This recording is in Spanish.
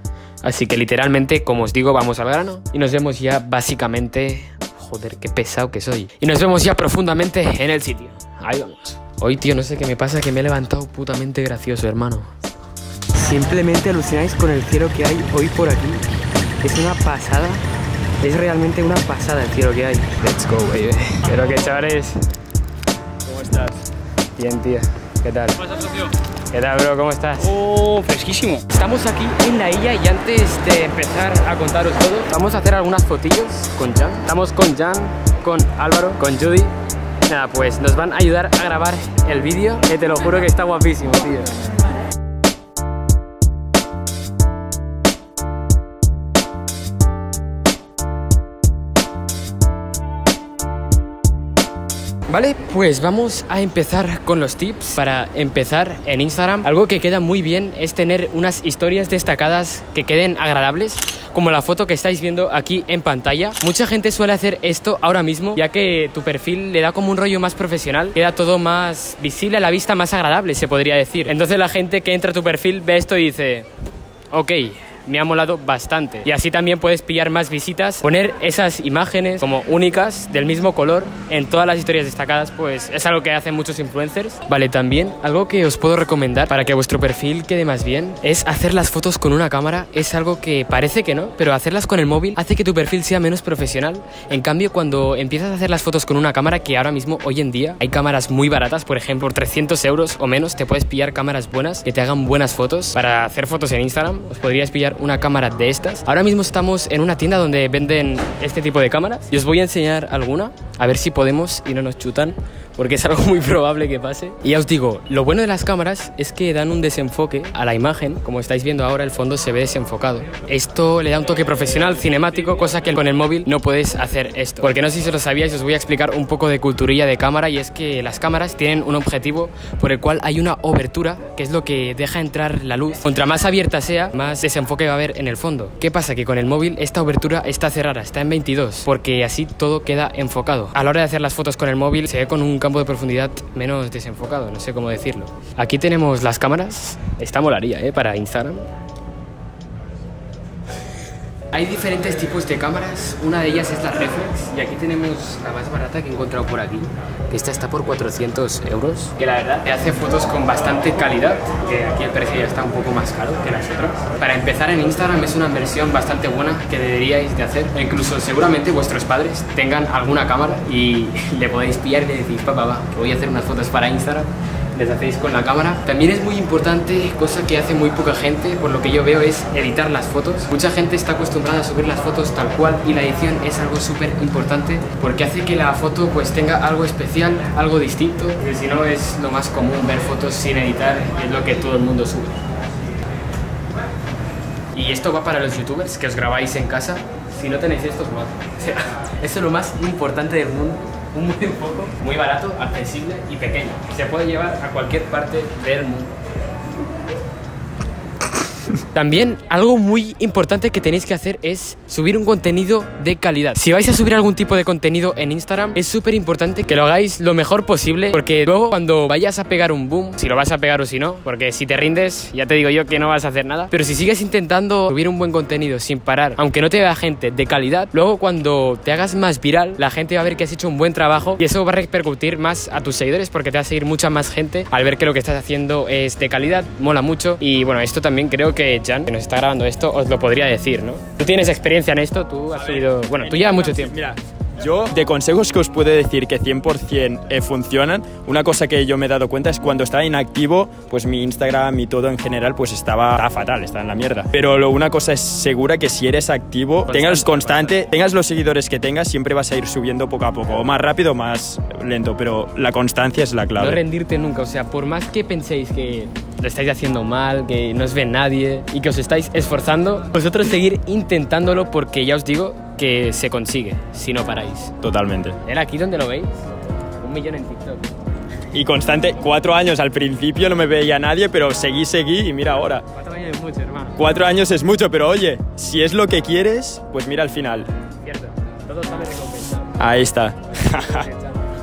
Así que literalmente, como os digo, vamos al grano Y nos vemos ya básicamente... Joder, qué pesado que soy. Y nos vemos ya profundamente en el sitio. Ahí vamos. Hoy, tío, no sé qué me pasa Que me he levantado putamente gracioso, hermano. Simplemente alucináis con el cielo que hay hoy por aquí. Es una pasada es realmente una pasada el cielo que hay. Let's go, baby. Pero que chavales. ¿Cómo estás? Bien, tío. ¿Qué tal? ¿Qué pasa, socio? ¿Qué tal, bro? ¿Cómo estás? Oh, fresquísimo. Estamos aquí en la isla y antes de empezar a contaros todo, vamos a hacer algunas fotillos con Jan. Estamos con Jan, con Álvaro, con Judy. Nada, pues nos van a ayudar a grabar el vídeo, que te lo juro que está guapísimo, tío. Vale, pues vamos a empezar con los tips para empezar en Instagram. Algo que queda muy bien es tener unas historias destacadas que queden agradables, como la foto que estáis viendo aquí en pantalla. Mucha gente suele hacer esto ahora mismo, ya que tu perfil le da como un rollo más profesional, queda todo más visible a la vista, más agradable, se podría decir. Entonces la gente que entra a tu perfil ve esto y dice, ok, me ha molado bastante. Y así también puedes pillar más visitas. Poner esas imágenes como únicas, del mismo color, en todas las historias destacadas, pues es algo que hacen muchos influencers. Vale, también algo que os puedo recomendar para que vuestro perfil quede más bien es hacer las fotos con una cámara. Es algo que parece que no, pero hacerlas con el móvil hace que tu perfil sea menos profesional. En cambio, cuando empiezas a hacer las fotos con una cámara, que ahora mismo, hoy en día, hay cámaras muy baratas, por ejemplo, por 300 euros o menos, te puedes pillar cámaras buenas que te hagan buenas fotos. Para hacer fotos en Instagram, os podríais pillar una cámara de estas. Ahora mismo estamos en una tienda donde venden este tipo de cámaras y os voy a enseñar alguna, a ver si podemos y no nos chutan, porque es algo muy probable que pase. Y ya os digo, lo bueno de las cámaras es que dan un desenfoque a la imagen, como estáis viendo ahora el fondo se ve desenfocado. Esto le da un toque profesional, cinemático, cosa que con el móvil no puedes hacer esto. Porque no sé si lo sabíais, os voy a explicar un poco de culturilla de cámara y es que las cámaras tienen un objetivo por el cual hay una obertura, que es lo que deja entrar la luz. Contra más abierta sea, más desenfoque va a haber en el fondo. ¿Qué pasa? Que con el móvil esta obertura está cerrada, está en 22, porque así todo queda enfocado. A la hora de hacer las fotos con el móvil se ve con un campo de profundidad menos desenfocado, no sé cómo decirlo. Aquí tenemos las cámaras, esta molaría, ¿eh? Para Instagram. Hay diferentes tipos de cámaras, una de ellas es la reflex y aquí tenemos la más barata que he encontrado por aquí, esta está por 400 euros, que la verdad te hace fotos con bastante calidad, que aquí el precio ya está un poco más caro que las otras. Para empezar en Instagram es una inversión bastante buena que deberíais de hacer, e incluso seguramente vuestros padres tengan alguna cámara y le podéis pillar y le decís, papá, va, que voy a hacer unas fotos para Instagram les hacéis con la cámara. También es muy importante, cosa que hace muy poca gente, por lo que yo veo, es editar las fotos. Mucha gente está acostumbrada a subir las fotos tal cual y la edición es algo súper importante porque hace que la foto pues tenga algo especial, algo distinto, porque si no es lo más común ver fotos sin editar es lo que todo el mundo sube. Y esto va para los youtubers que os grabáis en casa. Si no tenéis esto, es. O sea, esto es lo más importante del mundo un muy poco, muy barato, accesible y pequeño. Se puede llevar a cualquier parte del mundo. También algo muy importante que tenéis que hacer es subir un contenido de calidad. Si vais a subir algún tipo de contenido en Instagram, es súper importante que lo hagáis lo mejor posible, porque luego cuando vayas a pegar un boom, si lo vas a pegar o si no, porque si te rindes, ya te digo yo que no vas a hacer nada, pero si sigues intentando subir un buen contenido sin parar, aunque no te vea gente de calidad, luego cuando te hagas más viral, la gente va a ver que has hecho un buen trabajo y eso va a repercutir más a tus seguidores porque te va a seguir mucha más gente al ver que lo que estás haciendo es de calidad, mola mucho y bueno, esto también creo que Que nos está grabando esto, os lo podría decir, ¿no? Tú tienes experiencia en esto, tú has subido, bueno, tú llevas mucho tiempo. Mira, yo de consejos que os puedo decir que 100% eh, funcionan, una cosa que yo me he dado cuenta es cuando estaba inactivo, pues mi Instagram y todo en general pues estaba, estaba fatal, estaba en la mierda. Pero lo, una cosa es segura que si eres activo, tengas constante, tengas los seguidores que tengas, siempre vas a ir subiendo poco a poco, o más rápido o más lento, pero la constancia es la No clave. rendirte nunca, o sea, por más que penséis que lo estáis haciendo mal, que no os ve nadie y que os estáis esforzando, vosotros seguir intentándolo porque ya os digo que se consigue si no paráis. Totalmente. Era aquí donde lo veis, un millón en TikTok. Y constante, cuatro años al principio no me veía nadie, pero seguí, seguí y mira ahora. Cuatro años es mucho, hermano. Cuatro años es mucho, pero oye, si es lo que quieres, pues mira al final. Cierto, todo sale recompensado. Ahí está.